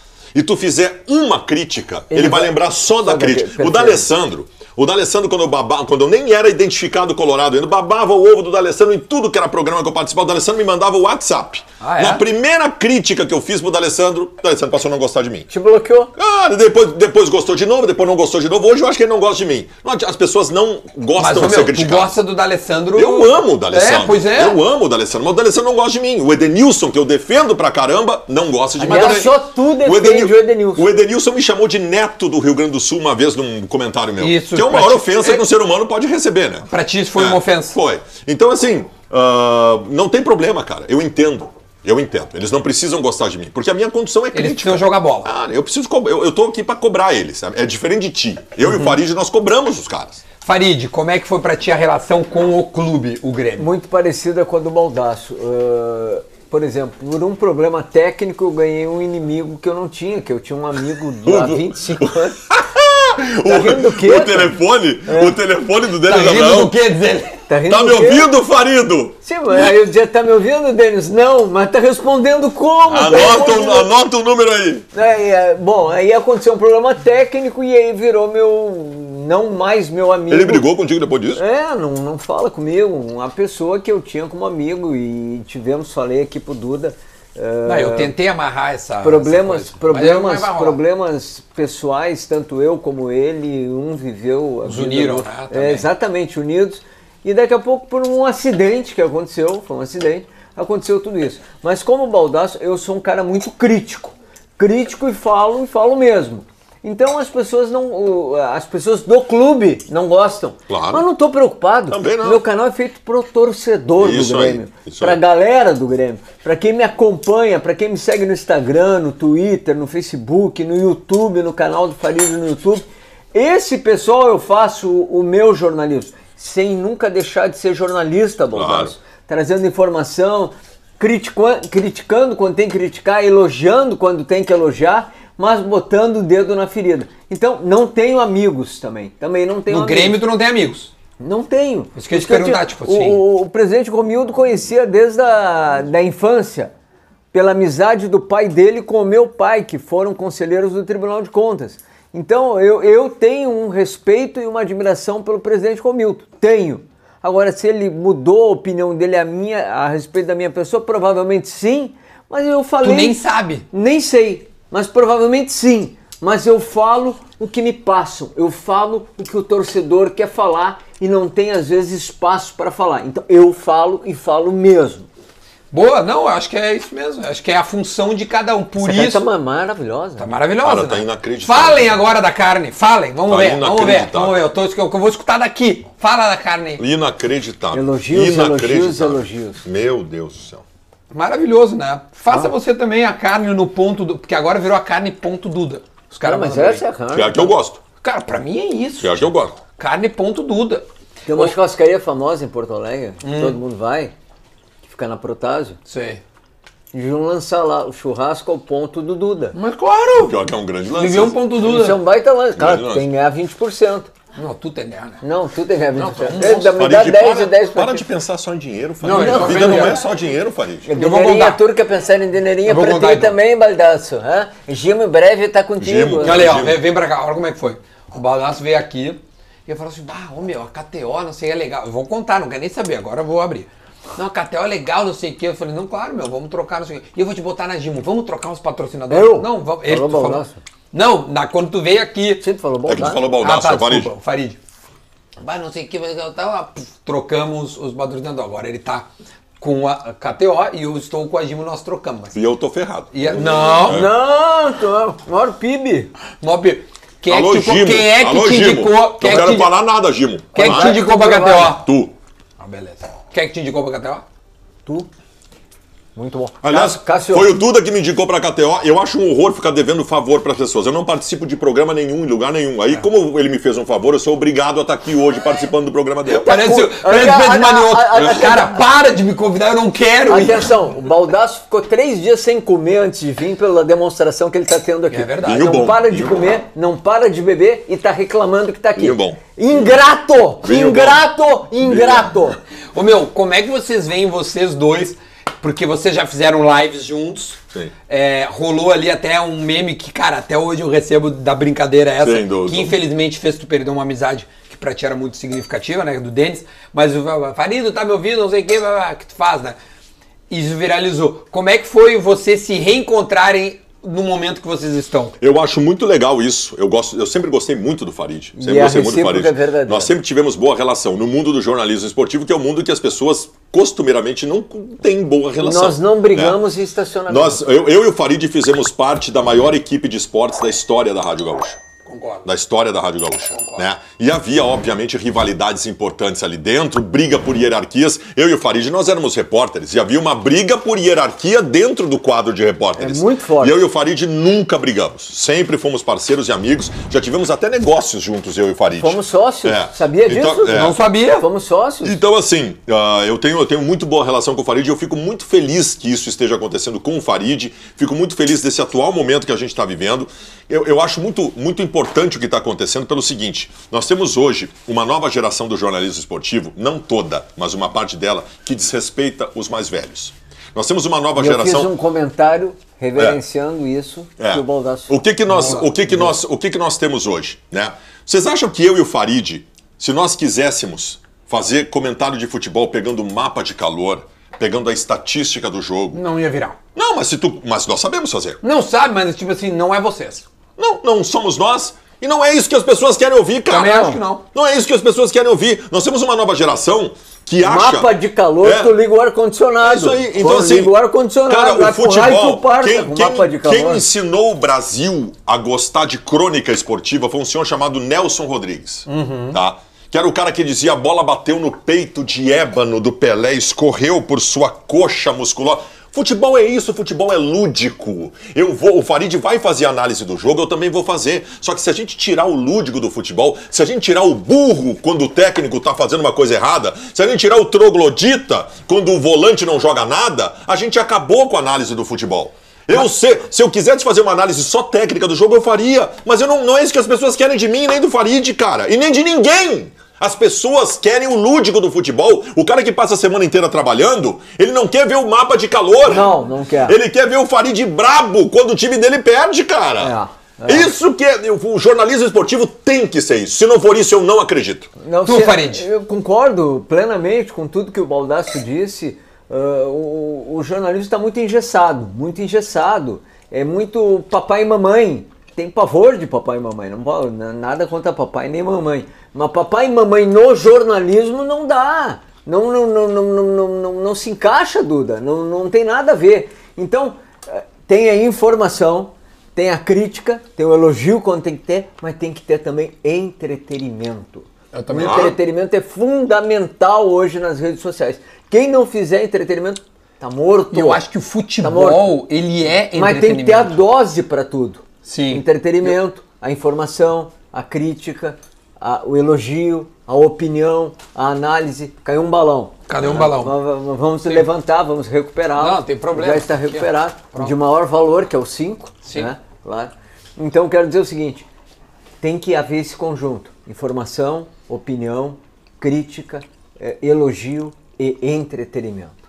e tu fizer uma crítica, ele, vai lembrar só da daquele, crítica. O perfeito. D'Alessandro, o D'Alessandro, quando eu babava, quando eu nem era identificado colorado ainda, babava o ovo do D'Alessandro em tudo que era programa que eu participava, o D'Alessandro me mandava o WhatsApp. Ah, é? Na primeira crítica que eu fiz pro D'Alessandro, o D'Alessandro passou a não gostar de mim. Te bloqueou. Cara, depois, depois gostou de novo, depois não gostou de novo. Hoje eu acho que ele não gosta de mim. Não adi- As pessoas não Mas, gostam ô, de ser meu, tu criticadas. gosta do D'Alessandro. é Eu amo o D'Alessandro. É, pois é. Eu amo o D'Alessandro, mas o D'Alessandro não gosta de mim. O Edenilson, que eu defendo pra caramba, não gosta de mim. também. Aliás, só tu defende Edenil- o Edenilson. O Edenilson me chamou de neto do Rio Grande do Sul uma vez num comentário meu. Isso, que é a pra maior ti- ofensa que um ser humano pode receber, né? Pra ti isso foi É, uma ofensa. Foi. Então, assim, ah, não tem problema, cara. Eu entendo. Eu entendo. Eles não precisam gostar de mim, porque a minha condição é crítica. precisam jogar bola. Ah, eu preciso co- eu, eu tô aqui pra cobrar eles. sabe? É diferente de ti. Eu Uhum. e o Farid, nós cobramos os caras. Farid, como é que foi pra ti a relação com o clube, o Grêmio? Muito parecida com a do Baldaço. Ah, por exemplo, por um problema técnico eu ganhei um inimigo que eu não tinha, que eu tinha um amigo de há 25 anos. Tá rindo do quê, o cara? telefone, o telefone do Denis É. Tá rindo Abraão. do que, diz ele? Tá, rindo Tá me do quê? ouvindo, Farido? Sim, mas aí eu dizia, tá me ouvindo, Denis? Não, mas tá respondendo como? Tá Anota respondendo- o, anota o número aí. Aí, é, bom, aí aconteceu um problema técnico e aí virou meu. não mais meu amigo. Ele brigou contigo depois disso? É, não, não fala comigo. Uma pessoa que eu tinha como amigo e tivemos, falei aqui pro Duda, É. eh, Não, eu tentei amarrar essa. problemas, essa coisa, mas problemas, não vai rolar. problemas pessoais, tanto eu como ele, um viveu. a Os vida uniram, do- Ah, né, é, também. exatamente, unidos. E daqui a pouco, por um acidente que aconteceu, foi um acidente, aconteceu tudo isso. Mas como Baldaço, eu sou um cara muito crítico. Crítico e falo, e falo mesmo. Então as pessoas não. o- As pessoas do clube não gostam. Claro. Mas não estou preocupado. Também não. Meu canal é feito pro torcedor Isso do aí, Grêmio. isso pra aí. galera do Grêmio, pra quem me acompanha, pra quem me segue no Instagram, no Twitter, no Facebook, no YouTube, no canal do Farid no YouTube, esse pessoal eu faço o o meu jornalismo, sem nunca deixar de ser jornalista, Bolsonaro. Trazendo informação, criticua- criticando quando tem que criticar, elogiando quando tem que elogiar, mas botando o dedo na ferida. Então, não tenho amigos também. Também não tenho No amigos. Grêmio tu não tem amigos. Não tenho. Isso que eu ia te digo, perguntar, tipo o- assim. O, o presidente Romildo conhecia desde a da infância, pela amizade do pai dele com o meu pai, que foram conselheiros do Tribunal de Contas. Então, eu, eu tenho um respeito e uma admiração pelo presidente Romildo. Tenho. Agora, se ele mudou a opinião dele a, minha, a respeito da minha pessoa, provavelmente sim, mas eu Tu falei... nem sabe. Nem sei, mas provavelmente sim. Mas eu falo o que me passam, eu falo o que o torcedor quer falar e não tem às vezes espaço para falar. Então eu falo e falo mesmo. Boa, não, eu acho que é isso mesmo. Eu Acho que é a função de cada um. Por Essa isso. canta é maravilhosa. Tá maravilhosa. Cara, tá né? inacreditável. Falem agora da carne, falem. Vamos Tá ver, vamos ver, inacreditável. vamos ver. Eu, tô, eu vou escutar daqui. Fala da carne aí. Inacreditável. Elogios, Inacreditável. elogios, elogios. Meu Deus do céu. Maravilhoso, né? Ah. Faça você também a carne no ponto do. Porque agora virou a carne ponto Duda. Os caras Não, mas mandam essa é bem. a cara. Pior que eu gosto. Cara, pra mim é isso. Pior que eu gosto. Carne ponto Duda. Tem uma churrascaria famosa em Porto Alegre, Hum. que todo mundo vai, que fica na Protásio, Isso aí. e vão lançar lá o churrasco ao ponto do Duda. Mas claro! Pior que é um grande lance. Viver um ponto Isso é Duda. um baita lance. Cara, Grande tu lance. tem que ganhar 20%. Não, tu tem ideia, né? Não, tu tem que ganhar 20%. Não, É, dá- Me dá Farid, 10 e 10%. para de pensar só em dinheiro, Farid. Não, eu tô a vida vendo, não cara. é só dinheiro, Farid. Eu vou Dineirinha contar. turca, pensar em dinheirinha Eu vou pra contar, ti então. também, Baldaço. hã? Gimo em breve tá contigo. Gimo. E olha aí, ó, Gil. vem, vem pra cá, olha como é que foi. O Baldasso veio aqui e eu falo assim: bah, ô meu, a KTO, não sei, é legal. Eu vou contar, não quero nem saber, agora eu vou abrir. Não, a KTO é legal, não sei o quê. Eu falei, não, claro, meu, vamos trocar, não sei o quê. E eu vou te botar na Gimo, vamos trocar uns patrocinadores. Eu? Não, vamos. Falou tu falou. Baldasso? Não, na, quando tu veio aqui. Sempre falou bom, É que tu tá? falou baldaço, ah, tá, Farid. desculpa, o Farid. Mas não sei o que, mas eu tava, puf, trocamos os patrocinadores. Agora ele tá com a KTO e eu estou com a Gimo, nós trocamos. Mas... E eu tô ferrado. E é a- É. Não, Não, tu é o maior PIB. Mob, quem Alô, é que, Gimo. te- quem é que Alô, te Gimo. indicou? Quem Não é que quero te, falar nada, Gimo. quem é que Vai. te indicou pra KTO? Tu. Ah, beleza. Quem é que te indicou pra KTO? Tu? Muito bom. Aliás, Cássio- Cássio, foi o Duda que me indicou pra KTO. Eu acho um horror ficar devendo favor pras pessoas. Eu não participo de programa nenhum, em lugar nenhum. É. Aí, como ele me fez um favor, eu sou obrigado a estar aqui hoje participando do programa dele. Parece, Olha, parece a- Pedro a- Manioto. a- a- a- Cara, para de me convidar, eu não quero. ir. Atenção, o Baldaço ficou três dias sem comer antes de vir pela demonstração que ele tá tendo aqui. É verdade. Não Vinho bom, para de vinho comer, não para de beber e tá reclamando que tá aqui. Vinho bom. Ingrato! Vinho bom. ingrato! Ingrato! Ô meu, como é que vocês veem vocês dois? Porque vocês já fizeram lives juntos. Sim. É, rolou ali até um meme que, cara, até hoje eu recebo da brincadeira essa. Sim, do- que do- infelizmente fez tu perder uma amizade que pra ti era muito significativa, né? Do Denis. Mas o Farido tá me ouvindo, não sei o que, blá, blá, que tu faz, né? Isso viralizou. Como é que foi vocês se reencontrarem no momento que vocês estão? Eu acho muito legal isso. Eu, gosto, eu sempre gostei muito do Farid. Sempre E a gostei muito do recíproca Farid. é verdadeira. Nós sempre tivemos boa relação no mundo do jornalismo esportivo, que é o um mundo que as pessoas costumeiramente não têm boa relação. Né? Nós não brigamos em estacionamento. É. Nós, eu, eu e o Farid fizemos parte da maior equipe de esportes da história da Rádio Gaúcha. Concordo. Da história da Rádio Gaúcha. Né? E havia, obviamente, rivalidades importantes ali dentro, briga por hierarquias. Eu e o Farid, nós éramos repórteres. E havia uma briga por hierarquia dentro do quadro de repórteres. É muito forte. E eu e o Farid nunca brigamos. Sempre fomos parceiros e amigos. Já tivemos até negócios juntos, eu e o Farid. Fomos sócios. É. Sabia Então, disso? é. Não sabia? Fomos sócios. Então, assim, ah, eu, tenho, eu tenho muito boa relação com o Farid e eu fico muito feliz que isso esteja acontecendo com o Farid. Fico muito feliz desse atual momento que a gente está vivendo. Eu, eu acho muito, muito importante o que está acontecendo pelo seguinte: nós temos hoje uma nova geração do jornalismo esportivo, não toda, mas uma parte dela, que desrespeita os mais velhos. Nós temos uma nova E eu fiz geração. um comentário reverenciando isso É. que o Baldasso O que que nós, o que que nós, o que que nós temos hoje, né? Vocês acham que eu e o Farid, se nós quiséssemos fazer comentário de futebol pegando um mapa de calor, pegando a estatística do jogo. Não ia virar. Não, mas se tu. Mas nós sabemos fazer. Não sabe, mas tipo assim, não é vocês. Não, não somos nós. E não é isso que as pessoas querem ouvir, cara. Também acho que não. Não é isso que as pessoas querem ouvir. Nós temos uma nova geração que acha. Mapa de calor, É. tu liga o ar-condicionado. É isso aí. Então, Tu assim, liga o ar-condicionado, Cara, vai o pro raio e futebol. pro parta quem, com quem- mapa de calor. quem ensinou o Brasil a gostar de crônica esportiva foi um senhor chamado Nelson Rodrigues. Tá? Que era o cara que dizia a bola bateu no peito de ébano do Pelé, escorreu por sua coxa muscular. Futebol é isso, futebol é lúdico. Eu vou, o Farid vai fazer a análise do jogo, eu também vou fazer. Só que se a gente tirar o lúdico do futebol, se a gente tirar o burro quando o técnico tá fazendo uma coisa errada, se a gente tirar o troglodita quando o volante não joga nada, a gente acabou com a análise do futebol. Eu sei, se eu quisesse fazer uma análise só técnica do jogo, eu faria. Mas eu não, não é isso que as pessoas querem de mim, nem do Farid, cara. E nem de ninguém. As pessoas querem o lúdico do futebol. O cara que passa a semana inteira trabalhando, ele não quer ver o mapa de calor. Não, é. não quer. Ele quer ver o Farid brabo quando o time dele perde, cara. É, é. Isso que é- o jornalismo esportivo tem que ser isso. Se não for isso, eu não acredito. Não, Tu, Farid. Eu concordo plenamente com tudo que o Baldasso disse. Ah, o, o jornalismo está muito engessado, muito engessado. É muito papai e mamãe. Tem pavor de papai e mamãe. Não, po- na- nada contra papai nem mamãe. Mas papai e mamãe no jornalismo não dá. Não, não, não, não, não, não, não, não se encaixa, Duda. Não, não tem nada a ver. Então, eh, tem a informação, tem a crítica, tem o elogio quando tem que ter, mas tem que ter também entretenimento. Eu também o acho. entretenimento é fundamental hoje nas redes sociais. Quem não fizer entretenimento tá morto. E eu acho que o futebol, ele é entretenimento. Mas tem que ter a dose para tudo. Sim. Entretenimento, a informação, a crítica, a- o elogio, a opinião, a análise. Caiu um balão. Cadê um balão? Nós Vamos, vamos levantar, vamos recuperar. Não, tem problema. Já está Aqui, ó. recuperado. Pronto. de maior valor, que é o 5. Sim. Né? Claro. Então, quero dizer o seguinte: tem que haver esse conjunto: informação, opinião, crítica, eh, elogio e entretenimento.